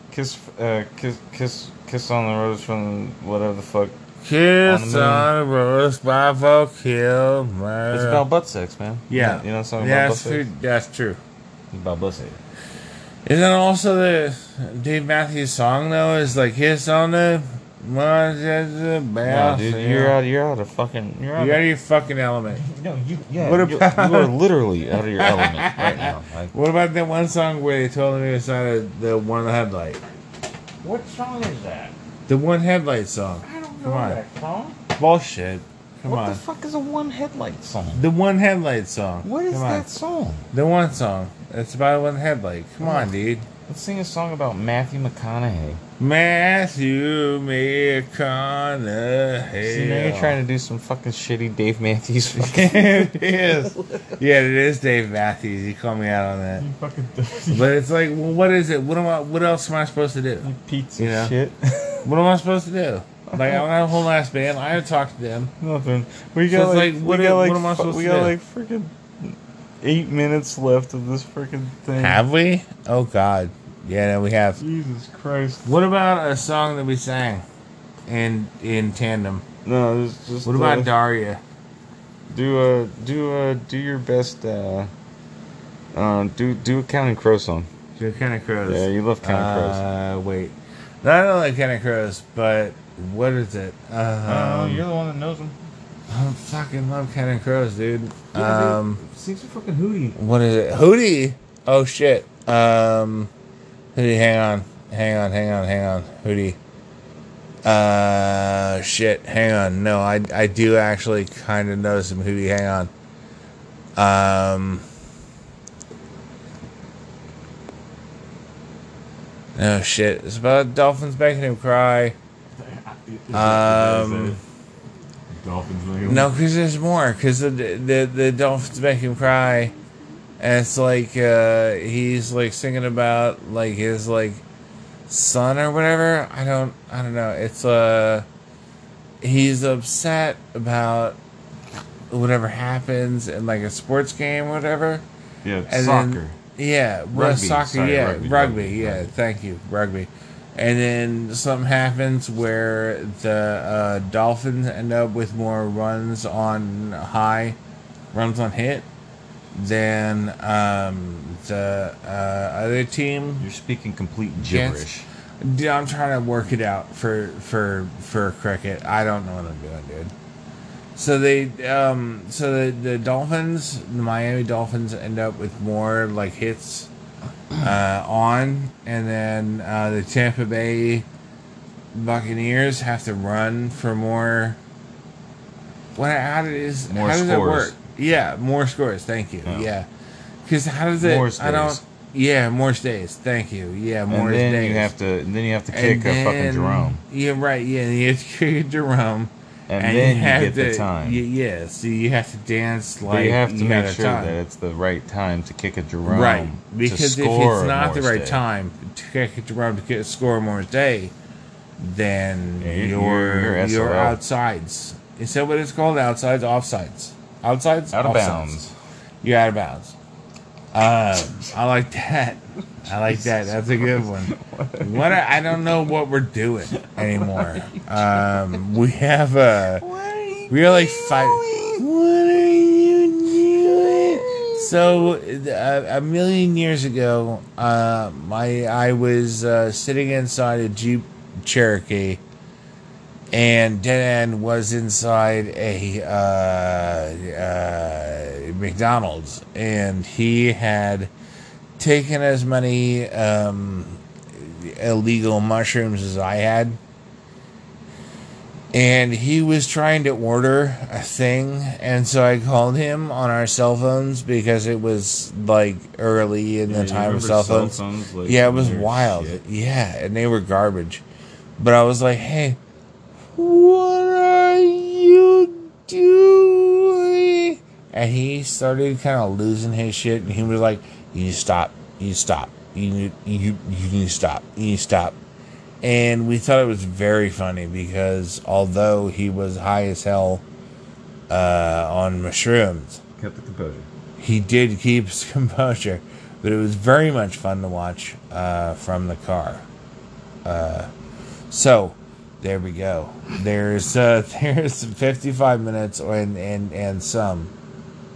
Kiss, uh, kiss, kiss, kiss on the rose from whatever the fuck. Kiss On the moon. on the rose by Val Kilmer. It's about butt sex, man. yeah. You know, something yeah, about butt that's true. sex. That's true. It's about butt sex. And then also the Dave Matthews song though is like Kiss on the Yeah, yeah, dude, you're out. You're out of fucking. You're out. You're out Of, of your fucking element. no, you. Yeah. What you- about- you are literally out of your element right now. Like, What about that one song where they told me it's not a, the one headlight? what song is that? The one headlight song. I don't know on. that song. Bullshit. Come what on. the fuck is a one headlight song? The one headlight song. What is Come that On. song? The one song. It's about one headlight. Come on, dude. Let's sing a song about Matthew McConaughey. Matthew Oh. See, now McConaughey. you're trying to do some fucking shitty Dave Matthews fucking. it is. Yeah, it is Dave Matthews. You called me out on that. fucking But it's like, well, what is it? What am I? What else am I supposed to do? pizza You know? shit. What am I supposed to do? Like, I don't have a whole last band. I haven't talked to them. Nothing. We So got it's like, like, we what got am- like what am I fu- supposed we to got do? like freaking eight minutes left of this freaking thing. Have we? Oh God. Yeah, no, we have. Jesus Christ. What about a song that we sang in in tandem? No, it's just. What about uh, Daria? do a do a do your best? Uh, uh, do do a Counting Crow song. You're kind of crows. Yeah, you love Counting Crows. Uh, wait. Not only kind of crows, but what is it? Um, the one that knows them. I fucking love kind of crows, dude. Um, sing some fucking hootie. what is it? Hootie. Oh shit. Um, Hootie, hang on, hang on, hang on, hang on, Hootie. Uh, shit. Hang on. No, I I do actually kind of know some Hootie. Hang on. Um. Oh shit! It's about dolphins making him cry. Um, Dolphins. No, because there's more. Because the, the the dolphins make him cry, and it's like uh, he's like singing about like his like son or whatever. I don't I don't know. It's uh he's upset about whatever happens in like a sports game or whatever. Yeah, And soccer. Then, yeah, well, Rugby, soccer. sorry, yeah, rugby, rugby. rugby, yeah, rugby. thank you, rugby. And then something happens where the uh, Dolphins end up with more runs on high, runs on hit, than um, the uh, other team. You're speaking complete Yes. gibberish. Dude, I'm trying to work it out for for for cricket. I don't know what I'm doing, dude. So they um so the, the Dolphins, the Miami Dolphins end up with more like hits uh, on and then uh, the Tampa Bay Buccaneers have to run for more what how does More how does that scores. work? Yeah, more scores. Thank you. Yeah. Yeah. Cuz how does it More I stays. don't yeah, more stays. Thank you. Yeah, more and then stays. you have to and then you have to And kick a fucking then- Jerome. Yeah, right. Yeah, and you have to kick a Jerome. And, then you, have get the to- time. y- yeah, so you have to dance like but you have to make got a sure time. that it's the right time to kick a Jerome. right to because if score it's not more the right stay. time to kick a Jerome to get score more day, then Yeah, you're you're- you're, you're SRL. outsides. Is that what it's called? Outsides, offsides, outsides, out of Offsides. bounds. You're out of bounds. Um, I like that. I like that. That's a good one. What I I don't know what we're doing anymore. Um, we have a we are like five. What are you doing? So uh, a million years ago, uh, my I was uh, sitting inside a Jeep Cherokee, and Dead End was inside a uh, uh, McDonald's, and he had taken as many um, illegal mushrooms as I had. and he was trying to order a thing and so i called him on our cell phones because it was like early in Yeah, the you time remember of cell phones like, yeah it was they're wild shit. yeah and they were garbage but i was like hey what are you doing and he started kind of losing his shit and he was like you need to stop you need to stop you need, you, you need to stop you need to stop and we thought it was very funny because although he was high as hell uh, on mushrooms, Kept the composure. he did keep his composure. But it was very much fun to watch uh, from the car. Uh, so there we go. There's uh, there's 55 minutes and and and some